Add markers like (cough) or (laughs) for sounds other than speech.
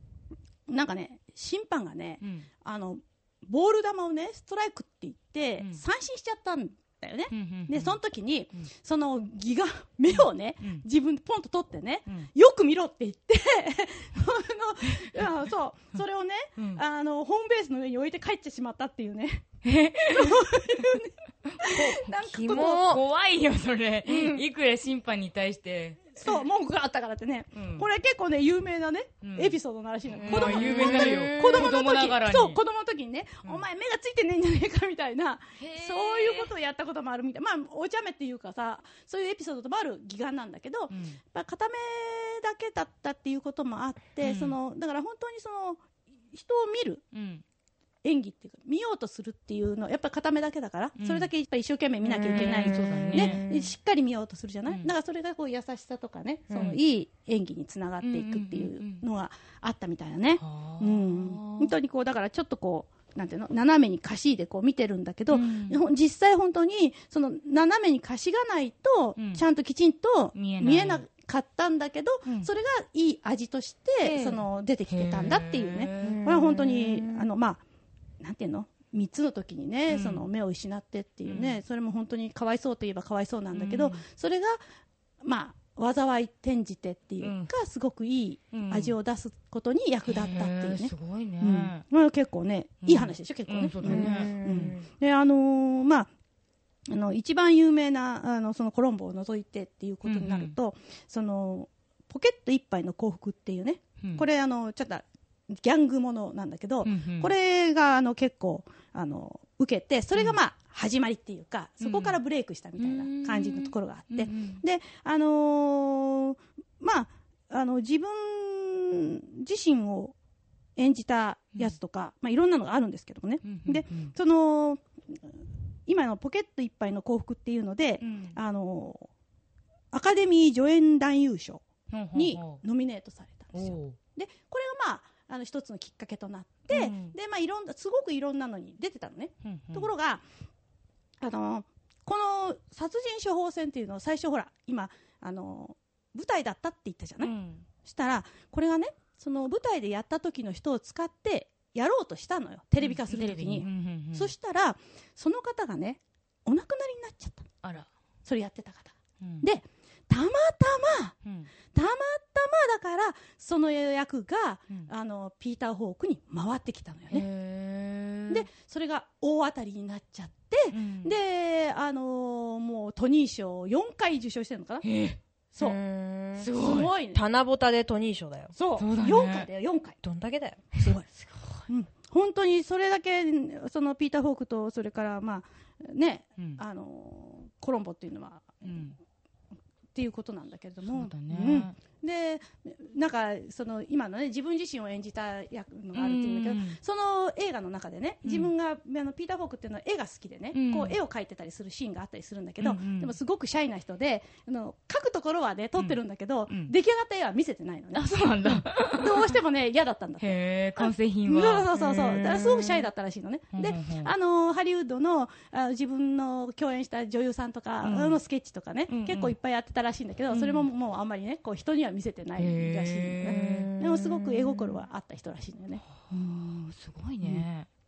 なんかね、審判がね、うんあの、ボール球をね、ストライクって言ってう、ん三振しちゃったんだよね。うんうんうんで、その時にうん、その、ギガ、目をね、うん自分でポンと取ってね、うんよく見ろって言って、 (laughs) あのあそう、それをね、うんあの、ホームベースの上に置いて帰ってしまったっていうね。キそういうね。なんかこモ怖いよ、それ。いくら審判に対して。う、そう、文句があったからってね。うんこれ結構ね、有名なね、うんエピソードならしいの。うん子供の有名になるよ。子供子の供ながら時、にそう、子供の時にね、うんお前目がついてねえんじゃねえかみたいな、へーそういうことをやったこともあるみたい。まあ、お茶目っていうかさ、そういうエピソードもある義眼なんだけど、うんまあ、片目だけだったっていうこともあって、うんそのだから本当にその人を見るうん演技っていうか見ようとするっていうのやっぱり片目だけだから、うんそれだけやっぱり一生懸命見なきゃいけない、うんそうだねね、しっかり見ようとするじゃない、うんだからそれがこう優しさとかね、うんそのいい演技につながっていくっていうのがあったみたいなね、はあうん本当にこうだからちょっとこうなんていうの斜めにかしいでこう見てるんだけど、うんほん実際本当にその斜めにかしがないと、うんちゃんときちんと見えない見えなかったんだけど、うんそれがいい味としええてその出てきてたんだっていうね。へこれは本当にあのまあなんていうの3つの時にうね、んその目を失ってっていうね、うんそれも本当にかわいそうといえばかわいそうなんだけうどんそれがまあ災い転じてっていうか、すごくいいー味を出すことに役立ったっていうへーねす、ごいねうんまあ、結構ねいい話でしょ、結構ね。うんそうだうんねであのーまああの一番有名なあのそのコロンボを除いてっていうことになると、そのポケット一杯の幸福っていうね、うんこれあのちょっとギャングものなんだけど、うんうんこれがあの結構あの受けてそれがまあ始まりっていうか、うんそこからブレイクしたみたいな感じのところがあって、うんうんであのーまああの自分自身を演じたやつとか、まあ、いろんなのがあるんですけどもねうんうんでうんその今の「ポケットいっぱいの幸福」っていうので、うんあのーアカデミー助演男優賞にほノミネートされたんうですよ。ほうでこれがまああの一つのきっかけとなって、うんでまあいろんなすごくいろんなのに出てたのね、うんうんところがあのこの殺人処方箋っていうのを最初ほら今あの舞台だったって言ったじゃない、うんしたらこれがねその舞台でやった時の人を使ってやろうとしたのよテレビ化する時に、うんうんうんそしたらその方がねお亡くなりになっちゃったのあらそれやってた方うんでたまたまうんたまたまだからその予約がうんあのピーター・ホークに回ってきたのよね。へーでそれが大当たりになっちゃって、うんで、あのーもうトニー賞を4回受賞してるのかなへーそう、すすごいごいすごいね棚ぼたでトニー賞だよそうそうだね4回だよ4回どんだけだよすごいうん、本当にそれだけそのピーター・ホークとそれからまあねうんあのーコロンボっていうのはうんっていうことなんだけれどもそうだねうんでなんかその今のね自分自身を演じた役のがあるっていうんだけど、うんその映画の中でねうん自分が、あのピーター・フォークっていうのは絵が好きでね、うんこう絵を描いてたりするシーンがあったりするんだけど、うんうんでもすごくシャイな人であの描くところはね撮ってるんだけど、うんうん出来上がった絵は見せてないのねあそうなんだどうしてもね嫌だったんだって。へえ完成そう品はそうそうそうへーだからすごくシャイだったらしいのね、うんでうんうんあのハリウッドのあ自分の共演した女優さんとかうんのスケッチとかね、うんうん結構いっぱいやってたらしいんだけど、うんそれももうあんまりねこう人には見せてないらしいのね、へでもすごく絵心はあった人らしいのよね、うんすごいね